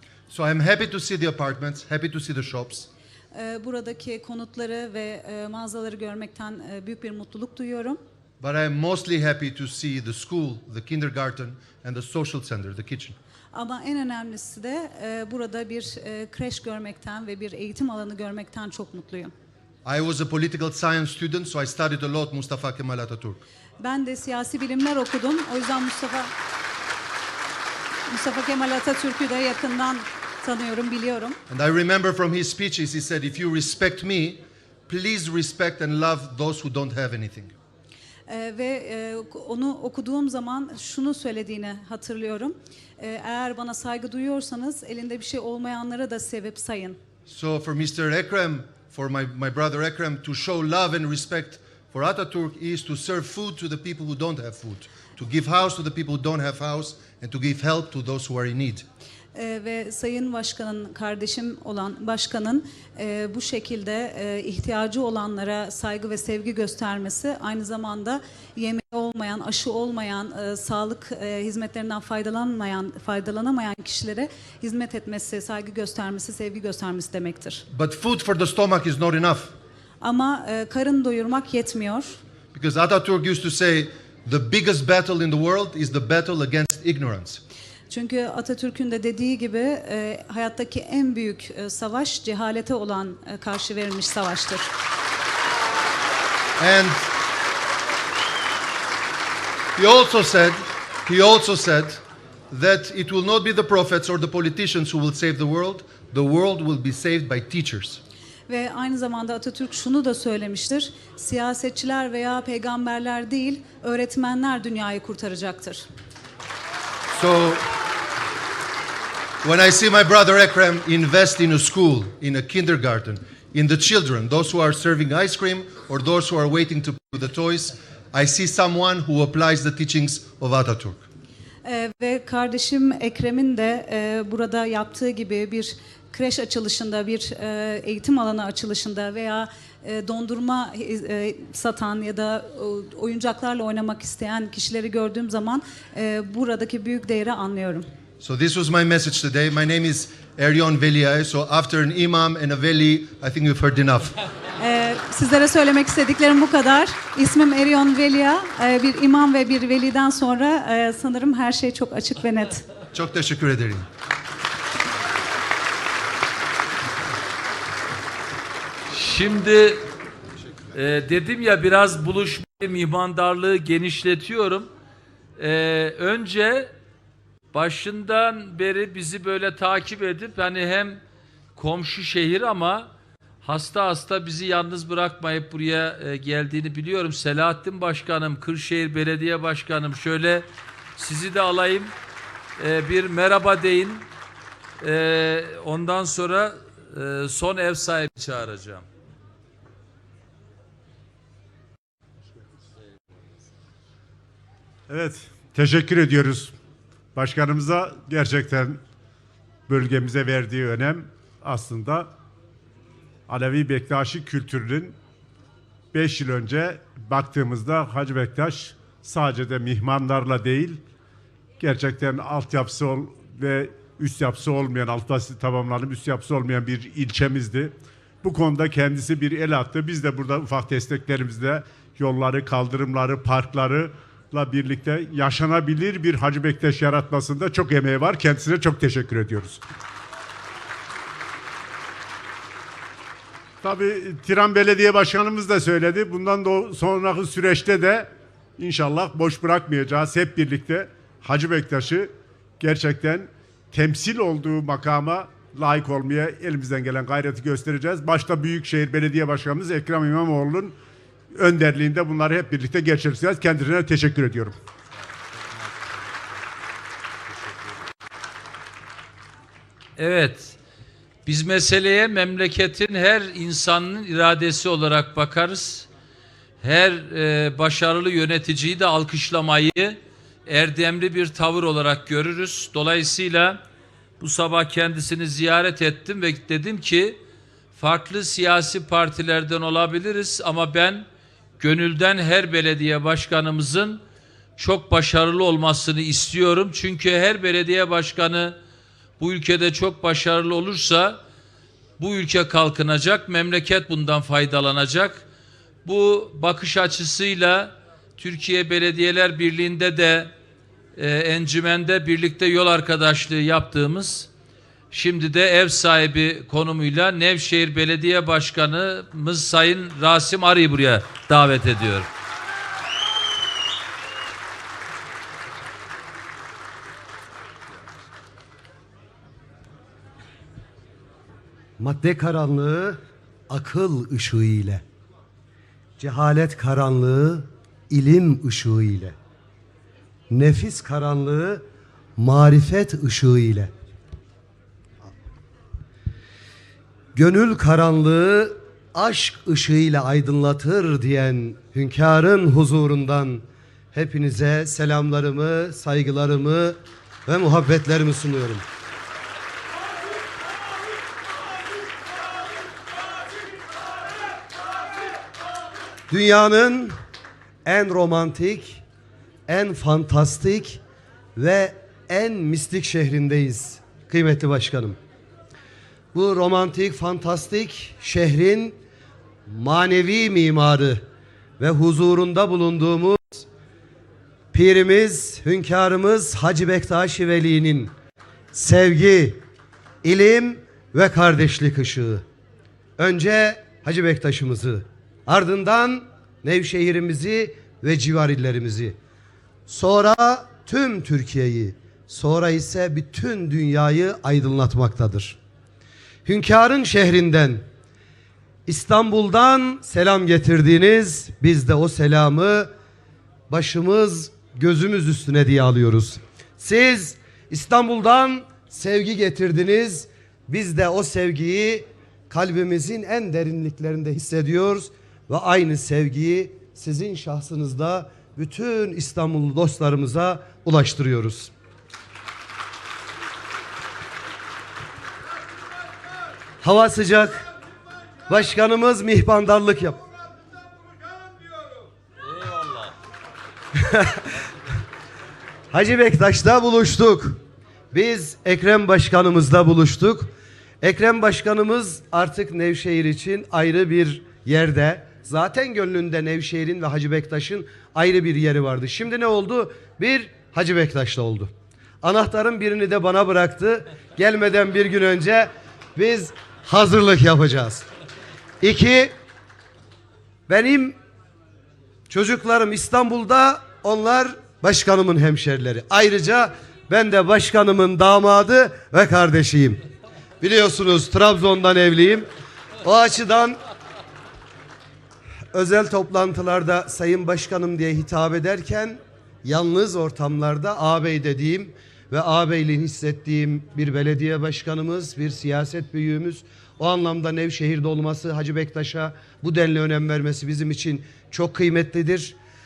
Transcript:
So I'm happy to see the apartments, happy to see the shops. E, buradaki konutları ve e, mağazaları görmekten e, büyük bir mutluluk duyuyorum. But I'm mostly happy to see the school, the kindergarten, and the social center, the kitchen. Ama en önemlisi de e, burada bir e, kreş görmekten ve bir eğitim alanı görmekten çok mutluyum. I was a political science student, so I studied a lot Mustafa Kemal Atatürk. Ben de siyasi bilimler okudum. O yüzden Mustafa Mustafa Kemal Atatürk'ü de yakından tanıyorum, biliyorum. And I remember from his speeches, he said, If you respect me, please respect and love those who don't have anything. Ee, ve e, onu okuduğum zaman şunu söylediğini hatırlıyorum. Ee, eğer bana saygı duyuyorsanız elinde bir şey olmayanlara da sevip sayın. So for Mr. Ekrem, for my, my brother Ekrem, to show love and respect for Atatürk is to serve food to the people who don't have food, to give house to the people who don't have house, and to give help to those who are in need. Ee, ve Sayın Başkan'ın kardeşim olan başkanın e, bu şekilde e, ihtiyacı olanlara saygı ve sevgi göstermesi aynı zamanda yemeği olmayan, aşı olmayan, e, sağlık e, hizmetlerinden faydalanmayan, faydalanamayan kişilere hizmet etmesi, saygı göstermesi, sevgi göstermesi demektir. But food for the stomach is not enough. Ama e, karın doyurmak yetmiyor. Because Atatürk used to say, the biggest battle in the world is the battle against ignorance. Çünkü Atatürk'ün de dediği gibi e, hayattaki en büyük e, savaş cehalete olan e, karşı verilmiş savaştır. And he also said, he also said that it will not be the prophets or the politicians who will save the world. The world will be saved by teachers. Ve aynı zamanda Atatürk şunu da söylemiştir. Siyasetçiler veya peygamberler değil, öğretmenler dünyayı kurtaracaktır. So when I see my brother Ekrem invest in a school, in a kindergarten, in the children, those who are serving ice cream or those who are waiting to put the toys, I see someone who applies the teachings of Atatürk. Ee, ve kardeşim Ekrem'in de e, burada yaptığı gibi bir kreş açılışında, bir e, eğitim alanı açılışında veya e, dondurma e, satan ya da e, oyuncaklarla oynamak isteyen kişileri gördüğüm zaman e, buradaki büyük değeri anlıyorum. So this was my message today. My name is Eryon Veliay. So after an imam and a veli, I think you've heard enough. Ee, sizlere söylemek istediklerim bu kadar. İsmim Erion Velia. Ee, bir imam ve bir veliden sonra e, sanırım her şey çok açık ve net. Çok teşekkür ederim. Şimdi e, dedim ya biraz buluşmayı, mimandarlığı genişletiyorum. E, önce başından beri bizi böyle takip edip hani hem komşu şehir ama hasta hasta bizi yalnız bırakmayıp buraya e, geldiğini biliyorum. Selahattin Başkanım, Kırşehir Belediye Başkanım şöyle sizi de alayım. E, bir merhaba deyin. E, ondan sonra son ev sahibi çağıracağım. Evet, teşekkür ediyoruz başkanımıza. Gerçekten bölgemize verdiği önem aslında Alevi Bektaşi kültürünün 5 yıl önce baktığımızda Hacı Bektaş sadece de mihmanlarla değil, gerçekten altyapısı ol ve üst yapısı olmayan, altyapısı tamamlanıp üst yapısı olmayan bir ilçemizdi. Bu konuda kendisi bir el attı. Biz de burada ufak desteklerimizle yolları, kaldırımları, parklarıyla birlikte yaşanabilir bir Hacı Bektaş yaratmasında çok emeği var. Kendisine çok teşekkür ediyoruz. Tabii Tiran Belediye Başkanımız da söyledi. Bundan da sonraki süreçte de inşallah boş bırakmayacağız. Hep birlikte Hacı Bektaş'ı gerçekten temsil olduğu makama layık olmaya elimizden gelen gayreti göstereceğiz. Başta Büyükşehir Belediye Başkanımız Ekrem İmamoğlu'nun önderliğinde bunları hep birlikte gerçekleştireceğiz. Kendisine teşekkür ediyorum. Evet. Biz meseleye memleketin her insanın iradesi olarak bakarız. Her e, başarılı yöneticiyi de alkışlamayı erdemli bir tavır olarak görürüz. Dolayısıyla bu sabah kendisini ziyaret ettim ve dedim ki farklı siyasi partilerden olabiliriz ama ben gönülden her belediye başkanımızın çok başarılı olmasını istiyorum. Çünkü her belediye başkanı bu ülkede çok başarılı olursa bu ülke kalkınacak, memleket bundan faydalanacak. Bu bakış açısıyla Türkiye Belediyeler Birliği'nde de e, encümende birlikte yol arkadaşlığı yaptığımız şimdi de ev sahibi konumuyla Nevşehir Belediye Başkanımız Sayın Rasim Arı'yı buraya davet ediyorum. Madde karanlığı akıl ışığı ile. Cehalet karanlığı ilim ışığı ile. Nefis karanlığı marifet ışığı ile. Gönül karanlığı aşk ışığıyla aydınlatır diyen hünkârın huzurundan hepinize selamlarımı, saygılarımı ve muhabbetlerimi sunuyorum. Dünyanın en romantik, en fantastik ve en mistik şehrindeyiz kıymetli başkanım. Bu romantik, fantastik şehrin manevi mimarı ve huzurunda bulunduğumuz pirimiz, hünkârımız Hacı Bektaşi Veli'nin sevgi, ilim ve kardeşlik ışığı. Önce Hacı Bektaş'ımızı, ardından Nevşehir'imizi ve civar illerimizi, sonra tüm Türkiye'yi, sonra ise bütün dünyayı aydınlatmaktadır. Hünkârın şehrinden, İstanbul'dan selam getirdiniz. Biz de o selamı başımız gözümüz üstüne diye alıyoruz. Siz İstanbul'dan sevgi getirdiniz. Biz de o sevgiyi kalbimizin en derinliklerinde hissediyoruz ve aynı sevgiyi sizin şahsınızda bütün İstanbullu dostlarımıza ulaştırıyoruz. Hava sıcak. Başkanımız mihmandarlık yap. Hacı Bektaş'ta buluştuk. Biz Ekrem Başkanımızla buluştuk. Ekrem Başkanımız artık Nevşehir için ayrı bir yerde. Zaten gönlünde Nevşehir'in ve Hacı Bektaş'ın ayrı bir yeri vardı. Şimdi ne oldu? Bir Hacı Bektaş'ta oldu. Anahtarın birini de bana bıraktı. Gelmeden bir gün önce biz hazırlık yapacağız. İki, benim çocuklarım İstanbul'da onlar başkanımın hemşerileri. Ayrıca ben de başkanımın damadı ve kardeşiyim. Biliyorsunuz Trabzon'dan evliyim. O açıdan özel toplantılarda sayın başkanım diye hitap ederken yalnız ortamlarda ağabey dediğim ve ağabeyliğini hissettiğim bir belediye başkanımız, bir siyaset büyüğümüz o anlamda Nevşehir'de olması Hacı Bektaş'a bu denli önem vermesi bizim için çok kıymetlidir.